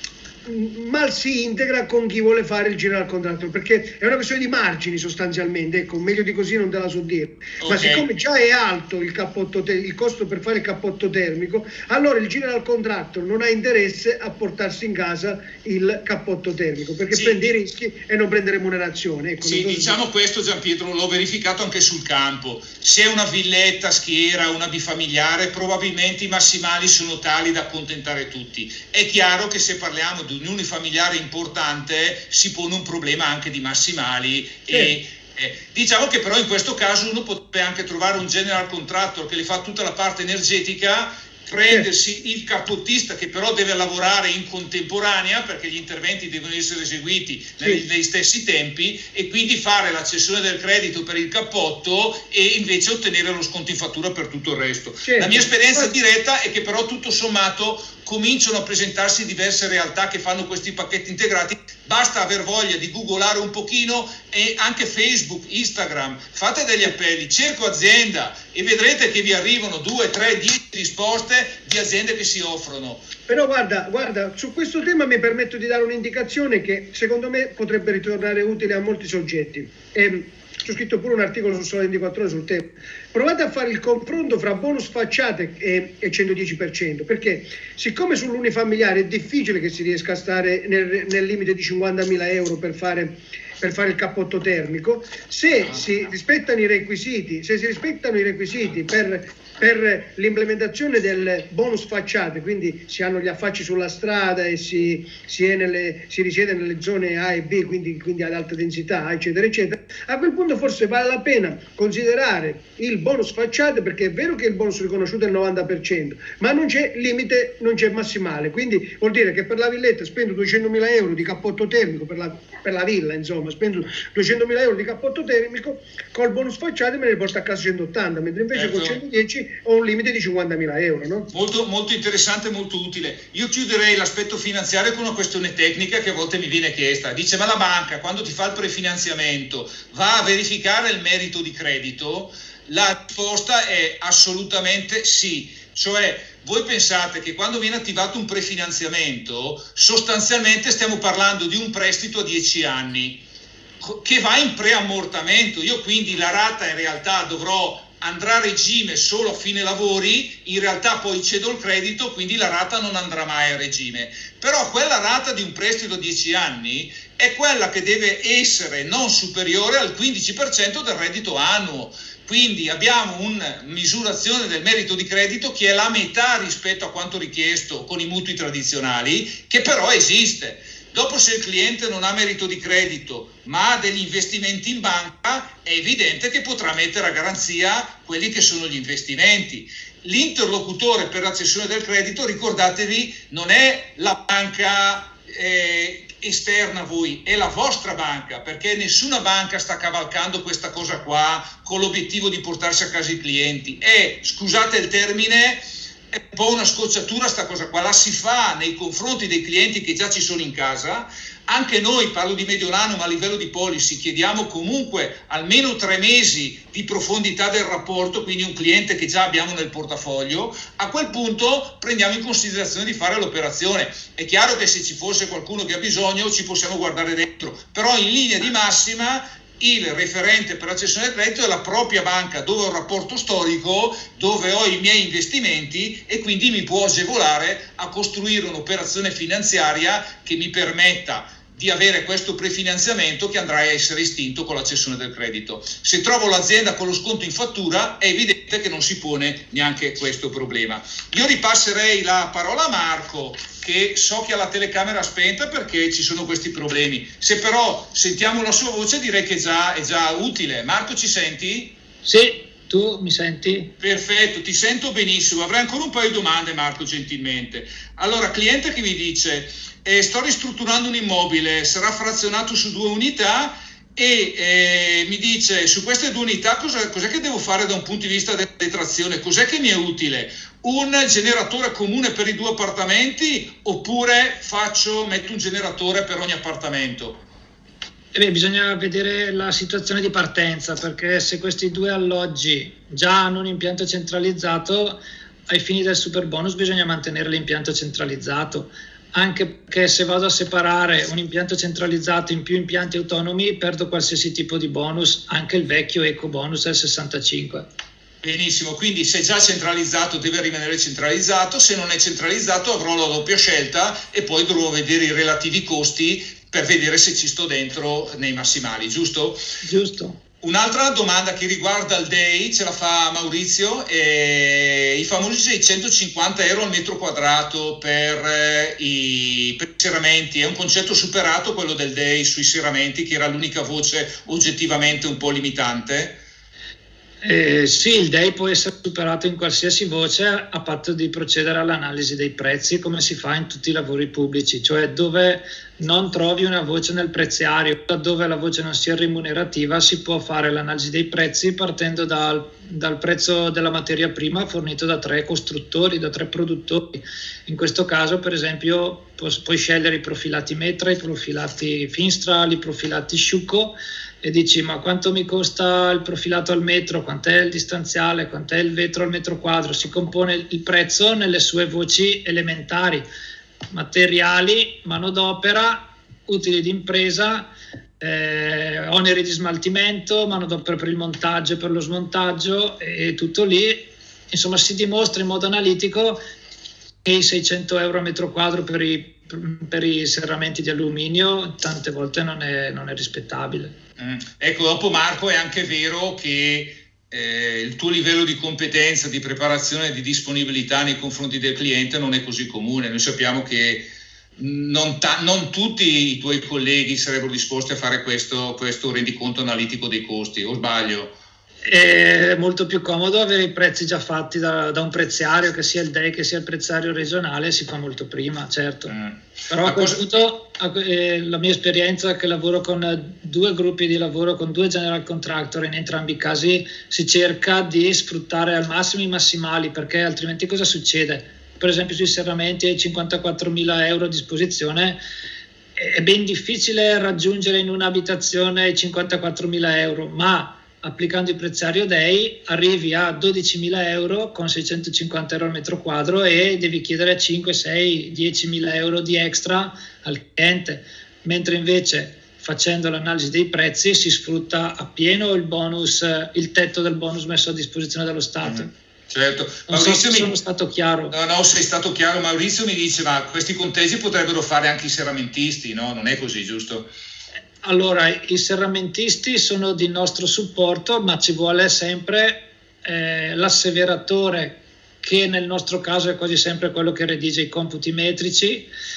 mal si integra con chi vuole fare il general contractor perché è una questione di margini sostanzialmente ecco meglio di così non te la so dire okay. ma siccome già è alto il, cappotto te- il costo per fare il cappotto termico allora il general contractor non ha interesse a portarsi in casa il cappotto termico perché sì. prende i rischi e non prende remunerazione ecco, sì, diciamo questo Gian Pietro l'ho verificato anche sul campo se è una villetta schiera una bifamiliare probabilmente i massimali sono tali da accontentare tutti è chiaro che se parliamo di un unifamiliare importante si pone un problema anche di massimali sì. e eh, diciamo che però in questo caso uno potrebbe anche trovare un general contractor che le fa tutta la parte energetica prendersi il capottista che però deve lavorare in contemporanea perché gli interventi devono essere eseguiti nei, nei, stessi tempi e quindi fare la cessione del credito per il cappotto e invece ottenere lo sconto in fattura per tutto il resto. Certo. La mia esperienza diretta è che però tutto sommato cominciano a presentarsi diverse realtà che fanno questi pacchetti integrati, basta aver voglia di googolare un pochino e anche Facebook, Instagram, fate degli appelli, cerco azienda e vedrete che vi arrivano due, tre, dieci risposte di aziende che si offrono. Però guarda, guarda, su questo tema mi permetto di dare un'indicazione che secondo me potrebbe ritornare utile a molti soggetti. E, ho scritto pure un articolo su Sole 24 Ore sul tema. Provate a fare il confronto fra bonus facciate e, e 110%, perché siccome sull'unifamiliare è difficile che si riesca a stare nel, nel limite di 50.000 euro per fare per fare il cappotto termico, se si rispettano i requisiti, se si rispettano i requisiti per per l'implementazione del bonus facciate, quindi si hanno gli affacci sulla strada e si, si, nelle, si risiede nelle zone A e B, quindi, quindi, ad alta densità, eccetera, eccetera, a quel punto forse vale la pena considerare il bonus facciate perché è vero che il bonus riconosciuto è il 90%, ma non c'è limite, non c'è massimale, quindi vuol dire che per la villetta spendo 200.000 euro di cappotto termico per la, per la villa, insomma, spendo 200.000 euro di cappotto termico, col bonus facciate me ne porto a casa 180, mentre invece ecco. con 110 ho un limite di 50.000 euro. No? Molto, molto interessante, molto utile. Io chiuderei l'aspetto finanziario con una questione tecnica che a volte mi viene chiesta. Dice, ma la banca quando ti fa il prefinanziamento va a verificare il merito di credito? La risposta è assolutamente sì. Cioè, voi pensate che quando viene attivato un prefinanziamento, sostanzialmente stiamo parlando di un prestito a 10 anni che va in preammortamento. Io quindi la rata in realtà dovrò andrà a regime solo a fine lavori, in realtà poi cedo il credito, quindi la rata non andrà mai a regime. Però quella rata di un prestito a 10 anni è quella che deve essere non superiore al 15% del reddito annuo. Quindi abbiamo una misurazione del merito di credito che è la metà rispetto a quanto richiesto con i mutui tradizionali, che però esiste. Dopo se il cliente non ha merito di credito ma ha degli investimenti in banca, è evidente che potrà mettere a garanzia quelli che sono gli investimenti. L'interlocutore per la cessione del credito, ricordatevi, non è la banca eh, esterna a voi, è la vostra banca, perché nessuna banca sta cavalcando questa cosa qua con l'obiettivo di portarsi a casa i clienti. È, scusate il termine, è un po' una scocciatura sta cosa qua, la si fa nei confronti dei clienti che già ci sono in casa. Anche noi, parlo di Mediolano, ma a livello di policy, chiediamo comunque almeno tre mesi di profondità del rapporto, quindi un cliente che già abbiamo nel portafoglio. A quel punto prendiamo in considerazione di fare l'operazione. È chiaro che se ci fosse qualcuno che ha bisogno ci possiamo guardare dentro, però in linea di massima il referente per la cessione del credito è la propria banca dove ho un rapporto storico, dove ho i miei investimenti e quindi mi può agevolare a costruire un'operazione finanziaria che mi permetta di avere questo prefinanziamento che andrà a essere estinto con la cessione del credito. Se trovo l'azienda con lo sconto in fattura è evidente che non si pone neanche questo problema. Io ripasserei la parola a Marco che so che ha la telecamera spenta perché ci sono questi problemi. Se però sentiamo la sua voce direi che già, è già utile. Marco ci senti? Sì, tu mi senti? Perfetto, ti sento benissimo. Avrei ancora un paio di domande Marco, gentilmente. Allora, cliente che mi dice, eh, sto ristrutturando un immobile, sarà frazionato su due unità e eh, mi dice su queste due unità cosa, cos'è che devo fare da un punto di vista della detrazione, cos'è che mi è utile? Un generatore comune per i due appartamenti oppure faccio, metto un generatore per ogni appartamento? Eh beh, bisogna vedere la situazione di partenza perché se questi due alloggi già hanno un impianto centralizzato, ai fini del super bonus bisogna mantenere l'impianto centralizzato, anche perché se vado a separare un impianto centralizzato in più impianti autonomi perdo qualsiasi tipo di bonus, anche il vecchio eco bonus del 65. Benissimo, quindi se già centralizzato deve rimanere centralizzato, se non è centralizzato avrò la doppia scelta e poi dovrò vedere i relativi costi per vedere se ci sto dentro nei massimali, giusto? Giusto. Un'altra domanda che riguarda il day ce la fa Maurizio, eh, i famosi 650 euro al metro quadrato per, eh, i, per, i, serramenti, è un concetto superato quello del day sui serramenti che era l'unica voce oggettivamente un po' limitante? Eh, sì, il DEI può essere superato in qualsiasi voce a patto di procedere all'analisi dei prezzi come si fa in tutti i lavori pubblici, cioè dove non trovi una voce nel preziario, dove la voce non sia remunerativa, si può fare l'analisi dei prezzi partendo dal, dal prezzo della materia prima fornito da tre costruttori, da tre produttori. In questo caso, per esempio, pu- puoi scegliere i profilati Metra, i profilati Finstral, i profilati Sciuco e dici ma quanto mi costa il profilato al metro, quant'è il distanziale, quant'è il vetro al metro quadro, si compone il prezzo nelle sue voci elementari, materiali, manodopera, utili di impresa, eh, oneri di smaltimento, manodopera per il montaggio e per lo smontaggio e tutto lì, insomma si dimostra in modo analitico che i 600 euro a metro quadro per i per i serramenti di alluminio tante volte non è, non è rispettabile. Mm. Ecco, dopo Marco è anche vero che eh, il tuo livello di competenza, di preparazione di disponibilità nei confronti del cliente non è così comune. Noi sappiamo che non, ta- non tutti i tuoi colleghi sarebbero disposti a fare questo, questo rendiconto analitico dei costi, o sbaglio? È molto più comodo avere i prezzi già fatti da, da, un preziario, che sia il DEI che sia il preziario regionale, si fa molto prima, certo. Mm. Però a quel cosa... punto eh, la mia esperienza è che lavoro con due gruppi di lavoro, con due general contractor, in entrambi i casi si cerca di sfruttare al massimo i massimali, perché altrimenti cosa succede? Per esempio sui serramenti ai 54.000 euro a disposizione è ben difficile raggiungere in un'abitazione i 54.000 euro, ma applicando il prezzario DEI arrivi a 12.000 euro con 650 euro al metro quadro e devi chiedere 5, 6, 10.000 euro di extra al cliente, mentre invece facendo l'analisi dei prezzi si sfrutta appieno il bonus, il tetto del bonus messo a disposizione dallo Stato. Mm. Certo, non Maurizio so mi... sono stato chiaro. No, no, sei stato chiaro. Maurizio mi dice, ma questi contesi potrebbero fare anche i serramentisti, no? Non è così, giusto? Allora, i serramentisti sono di nostro supporto, ma ci vuole sempre eh, l'asseveratore, che nel nostro caso è quasi sempre quello che redige i computi metrici,